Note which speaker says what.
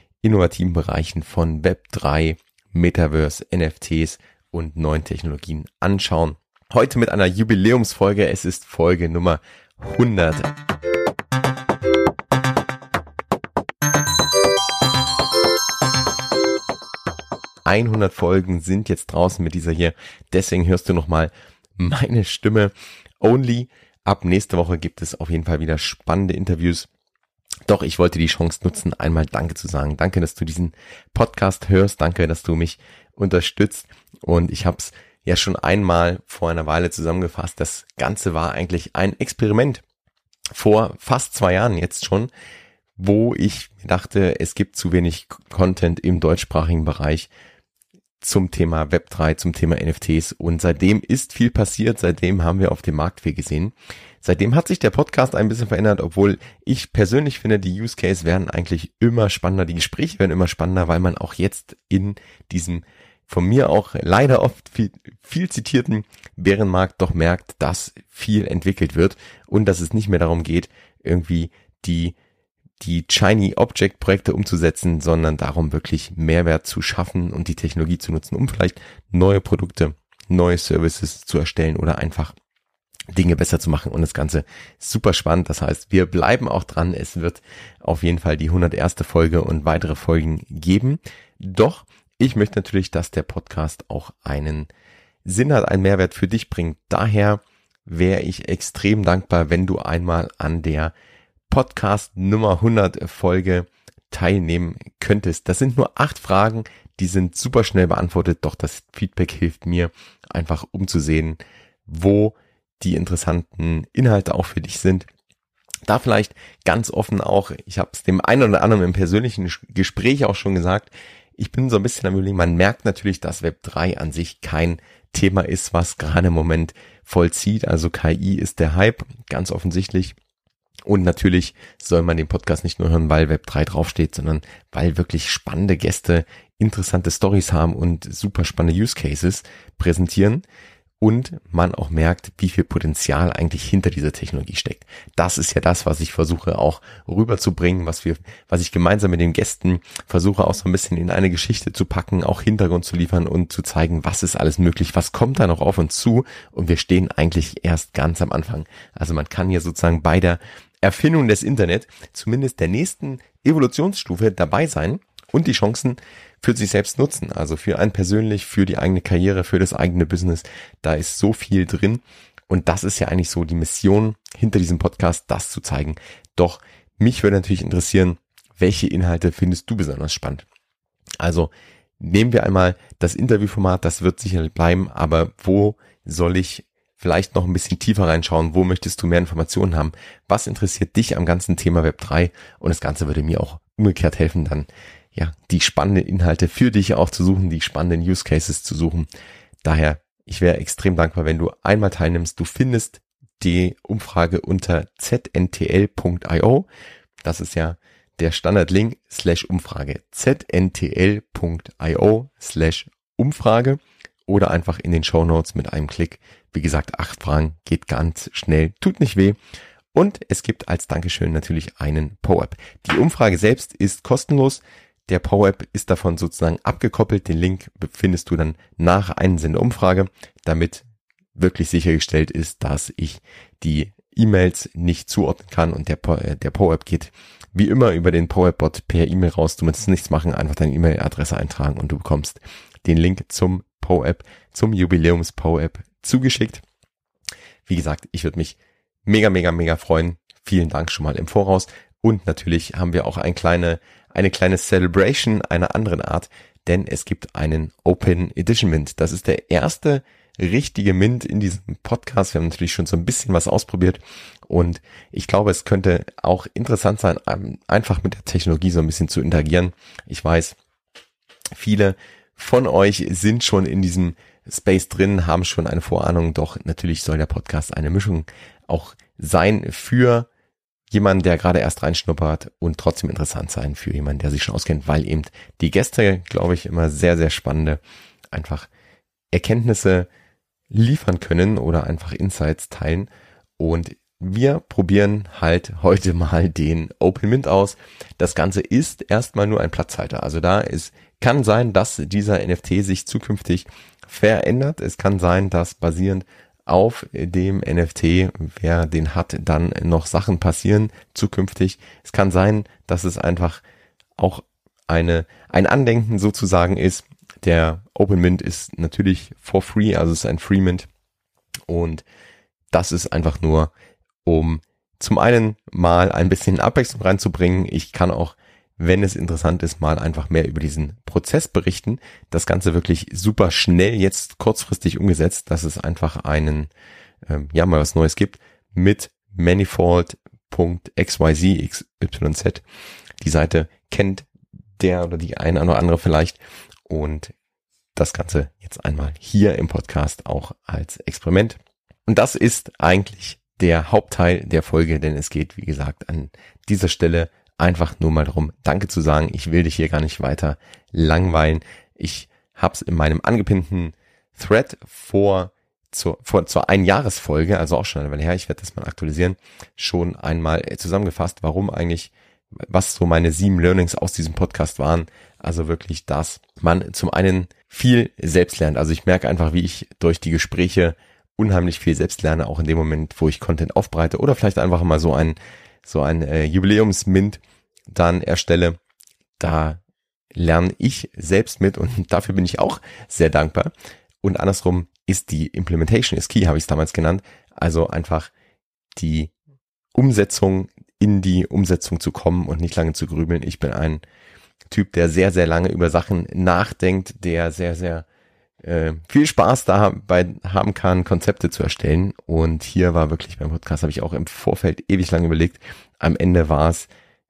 Speaker 1: innovativen Bereichen von Web3, Metaverse, NFTs und neuen Technologien anschauen. Heute mit einer Jubiläumsfolge. Es ist Folge Nummer 100. 100 Folgen sind jetzt draußen mit dieser hier. Deswegen hörst du nochmal meine Stimme only. Ab nächste Woche gibt es auf jeden Fall wieder spannende Interviews. Doch ich wollte die Chance nutzen, einmal Danke zu sagen. Danke, dass du diesen Podcast hörst. Danke, dass du mich unterstützt. Und ich habe es ja schon einmal vor einer Weile zusammengefasst. Das Ganze war eigentlich ein Experiment vor fast zwei Jahren jetzt schon, wo ich dachte, es gibt zu wenig Content im deutschsprachigen Bereich zum Thema Web3, zum Thema NFTs und seitdem ist viel passiert, seitdem haben wir auf dem Markt viel gesehen. Seitdem hat sich der Podcast ein bisschen verändert, obwohl ich persönlich finde, die Use Case werden eigentlich immer spannender, die Gespräche werden immer spannender, weil man auch jetzt in diesem von mir auch leider oft viel, viel zitierten Bärenmarkt doch merkt, dass viel entwickelt wird und dass es nicht mehr darum geht, irgendwie die die Shiny Object Projekte umzusetzen, sondern darum wirklich Mehrwert zu schaffen und die Technologie zu nutzen, um vielleicht neue Produkte, neue Services zu erstellen oder einfach Dinge besser zu machen und das Ganze super spannend. Das heißt, wir bleiben auch dran. Es wird auf jeden Fall die 101. Folge und weitere Folgen geben. Doch ich möchte natürlich, dass der Podcast auch einen Sinn hat, einen Mehrwert für dich bringt. Daher wäre ich extrem dankbar, wenn du einmal an der Podcast Nummer 100 Folge teilnehmen könntest. Das sind nur acht Fragen, die sind super schnell beantwortet, doch das Feedback hilft mir einfach umzusehen, wo die interessanten Inhalte auch für dich sind. Da vielleicht ganz offen auch, ich habe es dem einen oder anderen im persönlichen Gespräch auch schon gesagt, ich bin so ein bisschen am überlegen, man merkt natürlich, dass Web 3 an sich kein Thema ist, was gerade im Moment vollzieht. Also KI ist der Hype, ganz offensichtlich. Und natürlich soll man den Podcast nicht nur hören, weil Web3 draufsteht, sondern weil wirklich spannende Gäste interessante Stories haben und super spannende Use Cases präsentieren und man auch merkt, wie viel Potenzial eigentlich hinter dieser Technologie steckt. Das ist ja das, was ich versuche auch rüberzubringen, was wir, was ich gemeinsam mit den Gästen versuche auch so ein bisschen in eine Geschichte zu packen, auch Hintergrund zu liefern und zu zeigen, was ist alles möglich, was kommt da noch auf uns zu und wir stehen eigentlich erst ganz am Anfang. Also man kann hier sozusagen bei der Erfindung des Internet zumindest der nächsten Evolutionsstufe dabei sein und die Chancen für sich selbst nutzen. Also für einen persönlich, für die eigene Karriere, für das eigene Business. Da ist so viel drin. Und das ist ja eigentlich so die Mission hinter diesem Podcast, das zu zeigen. Doch mich würde natürlich interessieren, welche Inhalte findest du besonders spannend? Also nehmen wir einmal das Interviewformat, das wird sicherlich bleiben, aber wo soll ich vielleicht noch ein bisschen tiefer reinschauen, wo möchtest du mehr Informationen haben, was interessiert dich am ganzen Thema Web 3 und das Ganze würde mir auch umgekehrt helfen, dann ja, die spannenden Inhalte für dich auch zu suchen, die spannenden Use Cases zu suchen. Daher, ich wäre extrem dankbar, wenn du einmal teilnimmst. Du findest die Umfrage unter zntl.io. Das ist ja der Standardlink slash Umfrage. zntl.io slash Umfrage oder einfach in den Show Notes mit einem Klick. Wie gesagt, acht Fragen geht ganz schnell, tut nicht weh. Und es gibt als Dankeschön natürlich einen PowerApp. Die Umfrage selbst ist kostenlos. Der PowerApp ist davon sozusagen abgekoppelt. Den Link findest du dann nach Einsenden der Umfrage, damit wirklich sichergestellt ist, dass ich die E-Mails nicht zuordnen kann und der, äh, der PowerApp geht wie immer über den PowerApp-Bot per E-Mail raus. Du musst nichts machen, einfach deine E-Mail-Adresse eintragen und du bekommst den Link zum PowerApp, zum Jubiläums PowerApp zugeschickt. Wie gesagt, ich würde mich mega, mega, mega freuen. Vielen Dank schon mal im Voraus. Und natürlich haben wir auch eine kleine, eine kleine Celebration einer anderen Art, denn es gibt einen Open Edition Mint. Das ist der erste richtige Mint in diesem Podcast. Wir haben natürlich schon so ein bisschen was ausprobiert und ich glaube, es könnte auch interessant sein, einfach mit der Technologie so ein bisschen zu interagieren. Ich weiß, viele von euch sind schon in diesem Space drin, haben schon eine Vorahnung, doch natürlich soll der Podcast eine Mischung auch sein für jemand, der gerade erst reinschnuppert und trotzdem interessant sein für jemanden, der sich schon auskennt, weil eben die Gäste, glaube ich, immer sehr, sehr spannende einfach Erkenntnisse liefern können oder einfach Insights teilen. Und wir probieren halt heute mal den Open Mint aus. Das Ganze ist erstmal nur ein Platzhalter. Also da ist, kann sein, dass dieser NFT sich zukünftig verändert. Es kann sein, dass basierend auf dem NFT, wer den hat, dann noch Sachen passieren zukünftig. Es kann sein, dass es einfach auch eine, ein Andenken sozusagen ist. Der Open Mint ist natürlich for free, also es ist ein Free Mint. Und das ist einfach nur, um zum einen mal ein bisschen Abwechslung reinzubringen. Ich kann auch wenn es interessant ist, mal einfach mehr über diesen Prozess berichten. Das Ganze wirklich super schnell jetzt kurzfristig umgesetzt, dass es einfach einen, ähm, ja, mal was Neues gibt mit manifold.xyz, XYZ. Die Seite kennt der oder die eine oder andere vielleicht und das Ganze jetzt einmal hier im Podcast auch als Experiment. Und das ist eigentlich der Hauptteil der Folge, denn es geht, wie gesagt, an dieser Stelle einfach nur mal darum, Danke zu sagen. Ich will dich hier gar nicht weiter langweilen. Ich hab's in meinem angepinnten Thread vor zur, vor, zur Einjahresfolge, also auch schon eine Weile her, ich werde das mal aktualisieren, schon einmal zusammengefasst, warum eigentlich, was so meine sieben Learnings aus diesem Podcast waren. Also wirklich, dass man zum einen viel selbst lernt. Also ich merke einfach, wie ich durch die Gespräche unheimlich viel selbst lerne, auch in dem Moment, wo ich Content aufbreite oder vielleicht einfach mal so ein so ein äh, Jubiläumsmint dann erstelle, da lerne ich selbst mit und dafür bin ich auch sehr dankbar. Und andersrum ist die Implementation is key, habe ich es damals genannt. Also einfach die Umsetzung in die Umsetzung zu kommen und nicht lange zu grübeln. Ich bin ein Typ, der sehr, sehr lange über Sachen nachdenkt, der sehr, sehr äh, viel Spaß dabei haben kann, Konzepte zu erstellen. Und hier war wirklich beim Podcast, habe ich auch im Vorfeld ewig lang überlegt. Am Ende war es